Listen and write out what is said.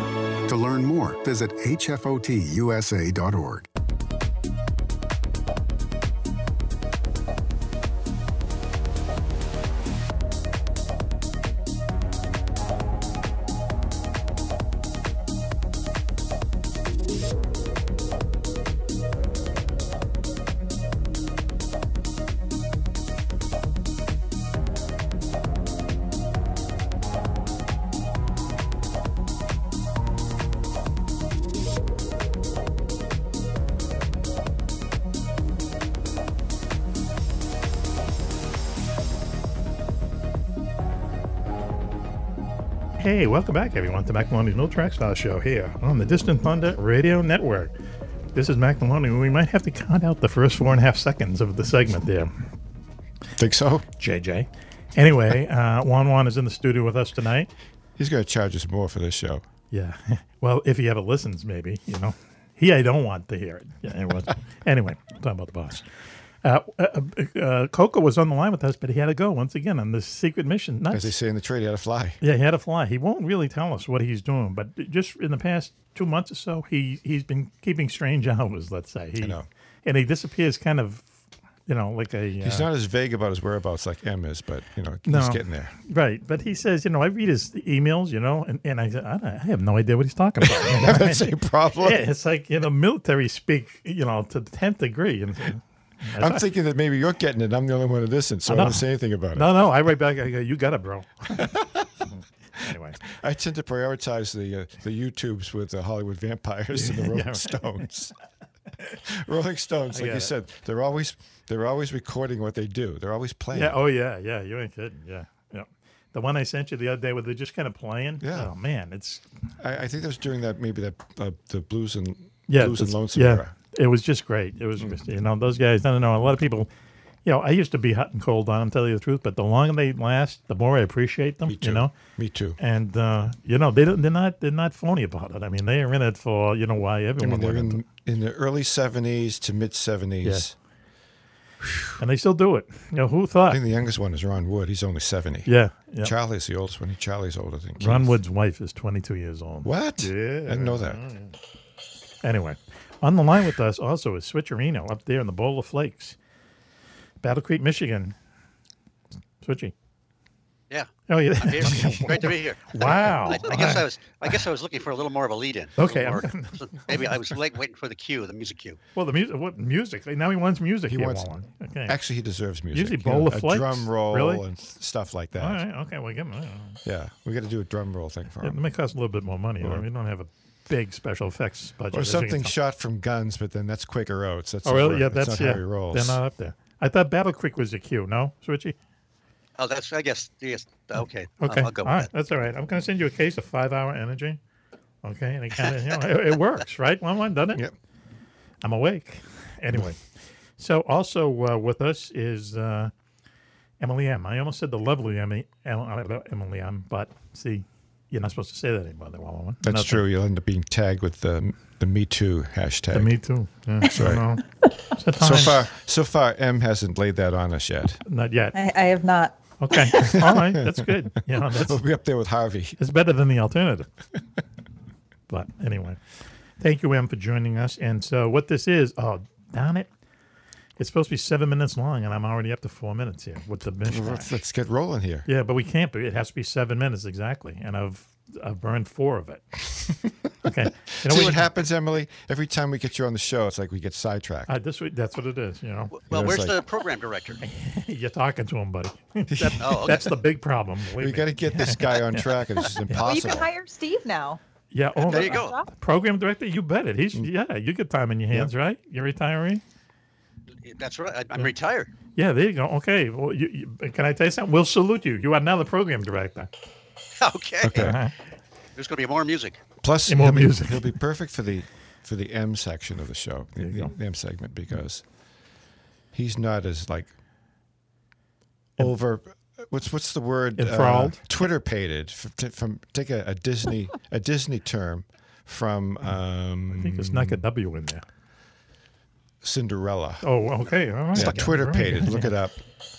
To learn more, visit hfotusa.org. Hey, welcome back, everyone, to Mac Maloney's No Tracks File Show here on the Distant Thunder Radio Network. This is Mac Maloney. We might have to cut out the first four and a half seconds of the segment there. Think so? JJ. Anyway, uh, Juan Juan is in the studio with us tonight. He's going to charge us more for this show. Yeah. Well, if he ever listens, maybe, you know. He, I don't want to hear it. Yeah, it was. anyway, I'm talking about the boss. Uh, uh, uh, Coco was on the line with us, but he had to go once again on this secret mission. Nuts. As they say in the trade, he had to fly. Yeah, he had to fly. He won't really tell us what he's doing, but just in the past two months or so, he he's been keeping strange hours. Let's say he, know. and he disappears kind of, you know, like a. He's uh, not as vague about his whereabouts like M is, but you know, he's getting there. Right, but he says, you know, I read his emails, you know, and, and I said, I, don't- I have no idea what he's talking about. You know? That's a problem. Yeah, it's like you know, military speak, you know, to the tenth degree. And, I'm thinking that maybe you're getting it. I'm the only one that isn't, so I, I know. don't say anything about it. No, no, I write back. I go, you got it, bro. anyway, I tend to prioritize the uh, the YouTubes with the Hollywood vampires and the Yeah, Rolling right. Stones. Rolling Stones, like I you get it. said, they're always they're always recording what they do. They're always playing. Yeah. Oh yeah. Yeah. You ain't kidding. Yeah. Yeah. The one I sent you the other day where they're just kind of playing. Yeah. Oh man, it's I, I think that was during that maybe that uh, the blues and yeah. blues and it's- lonesome yeah. era. It was just great. It Mm. was just, you know those guys. I don't know. A lot of people. You know, I used to be hot and cold on them, tell you the truth. But the longer they last, the more I appreciate them. too. You know. Me too. And uh, you know they don't, they're not they're not phony about it. I mean they are in it for you know why I everyone. mean, they're would. in, in the early '70s to mid '70s. and they still do it. You know who thought? I think the youngest one is Ron Wood. He's only 70. Yeah, yeah. Charlie's the oldest one. Charlie's older than Keith. Ron Wood's wife is 22 years old. What? Yeah. I didn't know that. Anyway, on the line with us also is Switcherino up there in the bowl of flakes, Battle Creek, Michigan. Switchy. Yeah. Oh yeah. I'm here. Great to be here. Wow. I, I guess I was. I guess I was looking for a little more of a lead-in. a Okay, little I'm- more- maybe I was late waiting for the cue, the music cue. Well, the music. What music? Now he wants music. He here, wants. Wallen. Okay. Actually, he deserves music. Usually you bowl know, of a flakes? drum roll Really? and stuff like that. All right. Okay. Well, give him. uh, Yeah, we got to do a drum roll thing for It him, may cost a little bit more money. Or- we don't have a big special effects budget. or as you can something tell. shot from guns, but then that's Quaker Oats. That's Oh not really? where- Yeah. That's, not yeah. how he rolls. They're not up there. I thought Battle Creek was the cue. No, Switchy. Oh, that's. I guess. Yes. uh, Okay. I'll- Okay. I'll go with all right. that. That's all right. I'm going to send you a case of five hour energy. Okay. And it kind of, you know, it, it works, right? One one, doesn't it? Yep. I'm awake. Anyway. So also uh, with us is uh, Emily M. I almost said the lovely Emily, Emily M. But see, you're not supposed to say that anymore. The one one. That's true. You'll end up being tagged with the the Me Too hashtag. The Me Too. Yeah, That's I right. know. So Sometimes- far, so far, M hasn't laid that on us yet. Not yet. I, I have not. Okay. All right. That's good. You know, that's, we'll be up there with Harvey. It's better than the alternative. but anyway, thank you, Em, for joining us. And so, what this is, oh, darn it. It's supposed to be seven minutes long, and I'm already up to four minutes here with the bench. Let's, let's get rolling here. Yeah, but we can't be. It has to be seven minutes exactly. And I've, I've burned four of it. okay. You know, See we- what happens, Emily? Every time we get you on the show, it's like we get sidetracked. Uh, this, that's what it is, you know. Well, You know, it's where's like- the program director? You're talking to him, buddy. That- Oh, okay. That's the big problem. believe We me. gotta get this guy on track, and it's just Well, you can impossible. hire Steve now. Yeah. Oh, There the- you go. Program director, you bet it. He's Mm. yeah. You get time in your hands, right? You're retiree. That's right. I, I'm retired. Yeah. There you go. Okay. Well, you, you, can I tell you something? We'll salute you. You are now the program director. Okay. Okay. Uh-huh. There's going to be more music. Plus, And more he'll be- music. he'll be perfect for the for the M section of the show, the, the M segment, because he's not as like over. uh, What's what's the word? uh, Enthralled? Twitter pated from, from take a, a Disney a Disney term from. Um, I think it's not a W in there. Cinderella. Oh, okay. All right. Yeah, Twitter pated. Look it up.